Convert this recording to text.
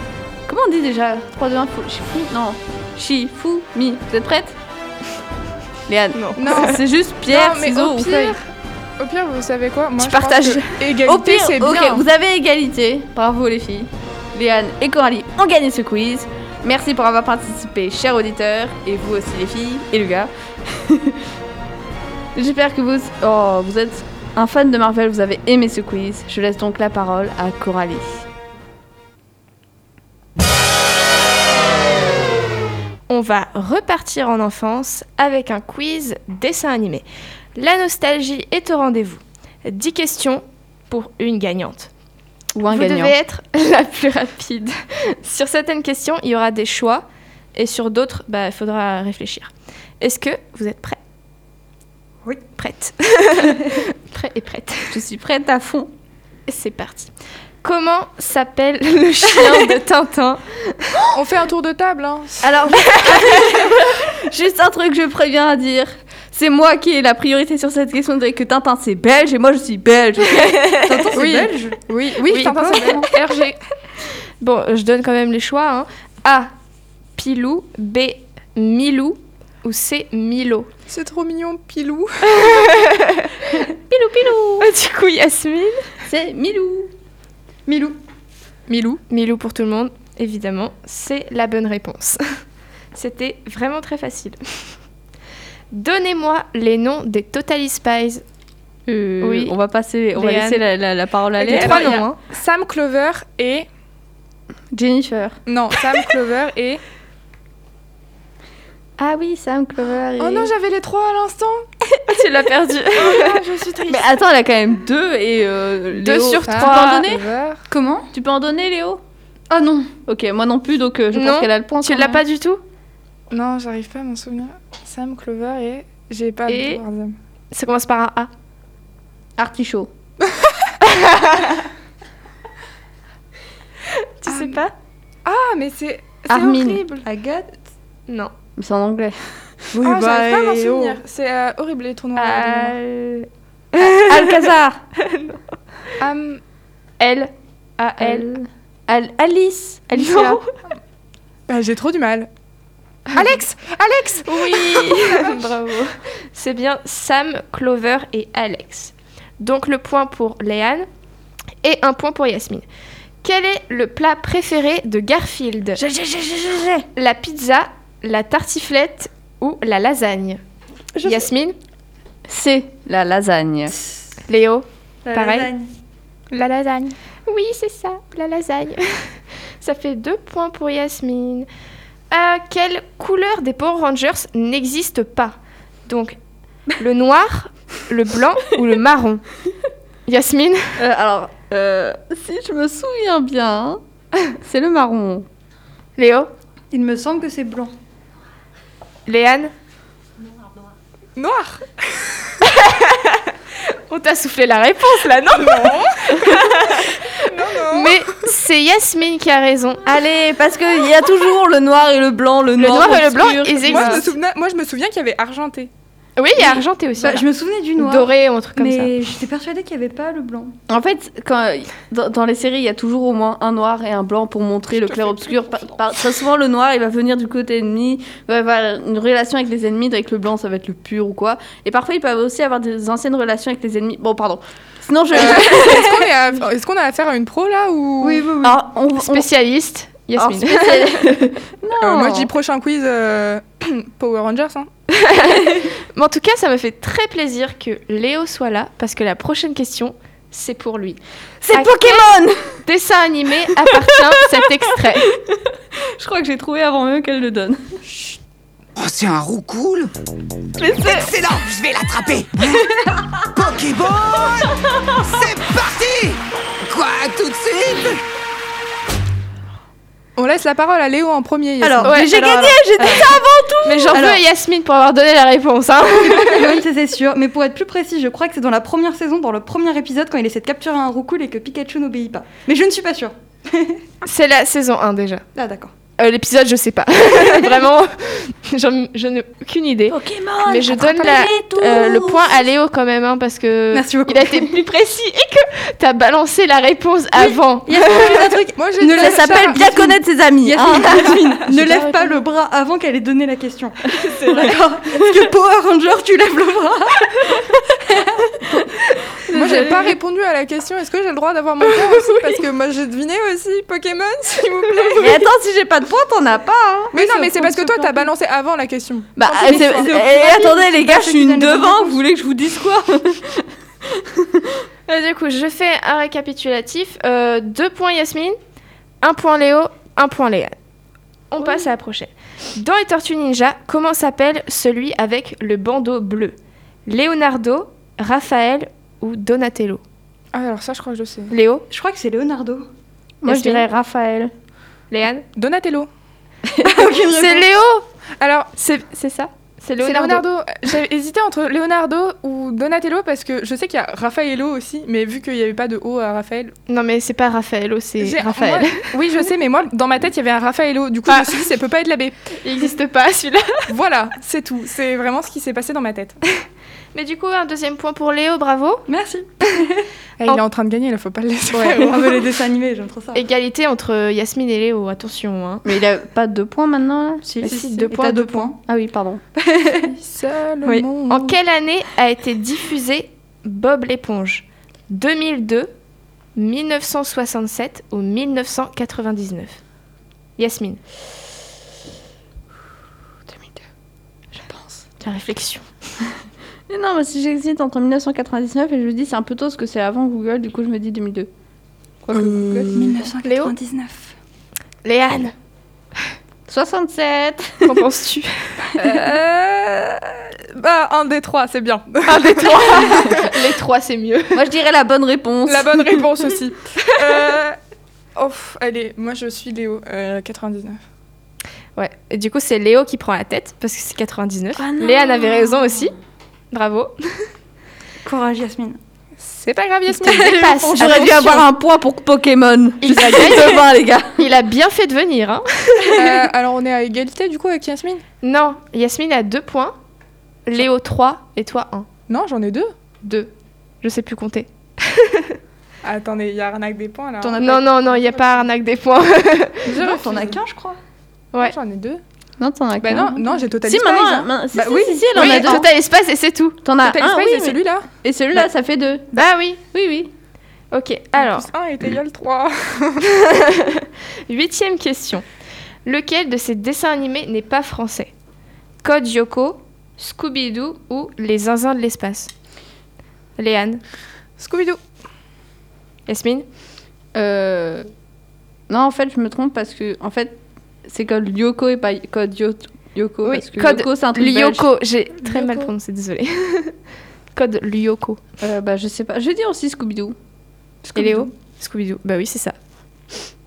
Comment on dit déjà 3, 2, 1, chifoumi Non. Chifoumi. Vous êtes prête Léane. Non. C'est juste pierre, Non, mais ciseaux au ou pire, feuille. Au pire, vous savez quoi Moi, Tu je pense partages. que Égalité, Au pire, c'est ok, bien. vous avez égalité. Bravo les filles. Léane et Coralie ont gagné ce quiz. Merci pour avoir participé, chers auditeurs, et vous aussi les filles et le gars. J'espère que vous, oh, vous êtes un fan de Marvel, vous avez aimé ce quiz. Je laisse donc la parole à Coralie. On va repartir en enfance avec un quiz dessin animé. La nostalgie est au rendez-vous. 10 questions pour une gagnante. Ou un Vous gagnant. devez être la plus rapide. sur certaines questions, il y aura des choix et sur d'autres, bah, il faudra réfléchir. Est-ce que vous êtes prêts Oui. Prête. Prêt et prête. Je suis prête à fond. C'est parti. Comment s'appelle le chien de Tintin On fait un tour de table. Hein. Alors, juste un truc, je préviens à dire. C'est moi qui ai la priorité sur cette question, de dire que Tintin c'est belge et moi je suis belge. T'entends, c'est Oui. belge Oui, oui, Oui. Tintin, c'est bien. RG. Bon, Euh, je donne quand même les choix. hein. A. Pilou. B. Milou. Ou C. Milo. C'est trop mignon, Pilou. Pilou, Pilou Ah, Du coup, Yasmine. C'est Milou. Milou. Milou. Milou pour tout le monde, évidemment, c'est la bonne réponse. C'était vraiment très facile. Donnez-moi les noms des Totally Spies. Oui. Euh, On va passer, on Léane. va laisser la, la- la parole à Et Les Léane. Léa. trois il y a- noms, hein. Sam Clover et... Jennifer. Non, Sam Clover et... Ah oui, Sam Clover. Oh non, j'avais les trois à l'instant. Tu l'as perdu. Oh, je suis triste. Mais attends, elle a quand même deux et euh, Deux Léo, sur tu trois. peux en donner Clover. Comment Tu peux en donner, Léo Ah non. Ok, moi non plus, donc euh, je Non, pense qu'elle a le point. tu quand l'as même. pas du tout Non, j'arrive pas à m'en souvenir. Sam Clover et... J'ai pas Et- le troisième. Ça commence par un A. Artichaut. Tu Ah, sais mais- pas Ah, mais c'est... C'est Armin. horrible. Agathe Non. Mais c'est en anglais. Oui, Ah, j'arrive pas à m'en eh oh. souvenir. C'est euh, horrible, les tournois. Euh, Al- Alcazar. Am... L. A. L. Al- Alice. Alice. Non. est là. Bah, j'ai trop du mal. Alex Alex Oui Bravo C'est bien Sam, Clover et Alex. Donc le point pour Léane et un point pour Yasmine. Quel est le plat préféré de Garfield La pizza, la tartiflette ou la lasagne Yasmine C'est la lasagne. Léo La Pareil. lasagne. La lasagne. Oui, c'est ça, la lasagne. ça fait deux points pour Yasmine. Euh, quelle couleur des Power Rangers n'existe pas Donc, le noir, le blanc ou le marron Yasmine Euh, alors, euh, si je me souviens bien, c'est le marron. Léo Il me semble que c'est blanc. Léane Noir On t'a soufflé la réponse là, non Non, non Mais c'est Yasmine qui a raison. Allez, parce qu'il y a toujours le noir et le blanc, le, Le noir et le blanc, obscur. ils Moi, je me existent. souvenais- Moi, je me souviens qu'il y avait argenté. Oui, il y a argenté aussi. Bah, voilà. je me souvenais du noir. Doré ou un truc comme ça. mais j'étais persuadée qu'il n'y avait pas le blanc. En fait, quand, dans, dans les séries, il y a toujours au moins un noir et un blanc pour montrer le clair-obscur. Par- par- Très souvent, le noir, il va venir du côté ennemi, il va avoir une relation avec les ennemis, avec le blanc, ça va être le pur ou quoi. Et parfois, ils peuvent aussi avoir des anciennes relations avec les ennemis. Bon, pardon. Sinon, je... Euh, Est-ce qu'on est à- est-ce qu'on a affaire à une pro là ou Oui, oui, oui. Alors, Ah, on- ah, on- Spécialiste, alors, Yasmine. spécial- Euh, non. Moi je dis prochain quiz euh, Power Rangers. Hein. Mais en tout cas, ça me fait très plaisir que Léo soit là parce que la prochaine question, c'est pour lui. C'est À Pokémon quel Dessin animé appartient cet extrait. Je crois que j'ai trouvé avant même qu'elle le donne. Oh, c'est un roux cool Mais c'est- Excellent Je vais l'attraper Pokéball C'est parti Quoi, tout de suite On laisse la parole à Léo en premier. Yasmine. Alors, Ouais, mais j'ai alors, gagné, j'étais Mais j'en veux Alors- à Yasmine pour avoir donné la réponse. hein. Pokémon, Ah, ça, c'est sûr. Mais pour être plus précis, je crois que c'est dans la première saison, dans le premier épisode, quand il essaie de capturer un Rokul et que Pikachu n'obéit pas. Mais je ne suis pas sûre. C'est la saison 1 déjà. Ah, d'accord. Euh, L'épisode, je sais pas. Vraiment, j'en- je n'ai aucune idée. Pokémon Mais je donne la- Euh, le point à Léo quand même, hein, parce que Merci beaucoup. il a été plus précis et que t'as balancé la réponse avant. Il y a juste un truc. Ah, Moi, je Ne sais- laisse ça- appel bien connaître ses amis. hein. Yasmine, Yasmine, ne J'ai pas lève pas répondu. le bras avant qu'elle ait donné la question. D'accord Parce que Power Ranger, tu lèves le bras. Moi, j'ai pas répondu à la question. Est-ce que j'ai le droit d'avoir mon point aussi Parce que moi, j'ai deviné aussi Pokémon, s'il vous plaît. Et attends, si j'ai pas de points, t'en as pas. hein. Mais non, mais c'est on parce que se toi, plante. t'as balancé avant la question. Bah, c'est- eh, c'est- c'est- c'est- eh, attendez les gars, je suis c'est- une devant, vous voulez que je vous dise quoi Euh, du coup, je fais un récapitulatif. Euh, deux points Yasmine, un point Léo, un point Léa. On passe à la prochaine. Dans les Tortues Ninja, comment s'appelle celui avec le bandeau bleu Leonardo, Raphaël ou Donatello Ah, alors ça, je crois que je sais. Léo, Je crois que c'est Leonardo. Moi, je Yasmine dirais Raphaël. Léane Donatello. Ah, C'est Léo Alors, C'est c'est ça C'est c'est Leonardo. Leonardo. J'ai hésité entre Leonardo ou Donatello parce que je sais qu'il y a Raffaello aussi, mais vu qu'il n'y avait pas de O à Raphaël. Non, mais c'est pas Raffaello, c'est j'ai- Raphaël. Ah. moi- oui, je sais, mais moi, dans ma tête, il y avait un Raffaello. Du coup, je me suis dit, ça peut pas être l'abbé. Il n'existe pas celui-là. Voilà, c'est tout. C'est vraiment ce qui s'est passé dans ma tête. Mais du coup, un deuxième point pour Léo, bravo. Merci. Eh, il est en train de gagner, il faut pas le laisser. Ouais, on veut les dessins animés, j'aime trop ça. Égalité entre euh, Yasmine et Léo, attention. Hein. Mais il a pas deux points maintenant là Bah, Si. Et si, si, deux et points, t'as deux points. Ah oui, pardon. Seul Oui. Mmh. monde. En quelle année a été diffusé Bob l'éponge 2002, 1967 ou 1999 Yasmine. 2002, je pense. La réflexion. Mais non, mais si j'hésite entre 1999 et je me dis c'est un peu tôt parce que c'est avant Google, du coup je me dis 2002. Quoique Google. 1999. Léane, 67 qu'en penses-tu Euh, Bah, un des trois, c'est bien. Les trois, c'est mieux. Moi je dirais la bonne réponse. La bonne réponse aussi. Euh, ouf, allez, moi je suis Léo, euh, 99. Ouais. Et du coup, c'est Léo qui prend la tête parce que c'est 99. Léane avait raison aussi. Bravo. Courage, Yasmine. C'est pas grave, Il te dépasse. J'aurais dû Attention. avoir un point pour Pokémon. Je Il a suis gagné. devant les gars. Il a bien fait de venir. Hein. Euh, alors on est à égalité du coup avec Yasmine Non, Yasmine a 2 points, Léo 3 et toi 1. Non, j'en ai deux. 2. Je sais plus compter. Attendez, il y a arnaque des points là. T'en as Non, non, non, il n'y a pas arnaque des points. Je Non, refuse. t'en as qu'un, je crois. ouais. J'en ai deux. Non, t'en as Bah non, non, j'ai Total Si Spies, maintenant, hein. ma- si, Bah si, oui. Ah, si, si, elle en Oui, a deux. Total Espace et c'est tout. T'en as Total un, Spies, oui, et mais- celui-là. et celui-là ça fait deux. Bah oui. Oui, oui. Ok, alors, Plus un est égal 3. huitième question. Lequel de ces dessins animés n'est pas français Code Yoko, Scooby-Doo ou Les Zinzins de l'espace Léane, Scooby-Doo. Yasmine Euh... Non, en fait, je me trompe parce que en fait, c'est code Lyoko et pas code Yo- Yoko. Oui, parce que code Yoko, c'est un truc belge. Lyoko, j'ai très mal prononcé, désolée. Code Lyoko. Euh, bah, je sais pas. Je vais dire aussi Scooby-Doo. Et Léo Scooby-Doo. Bah oui, c'est ça.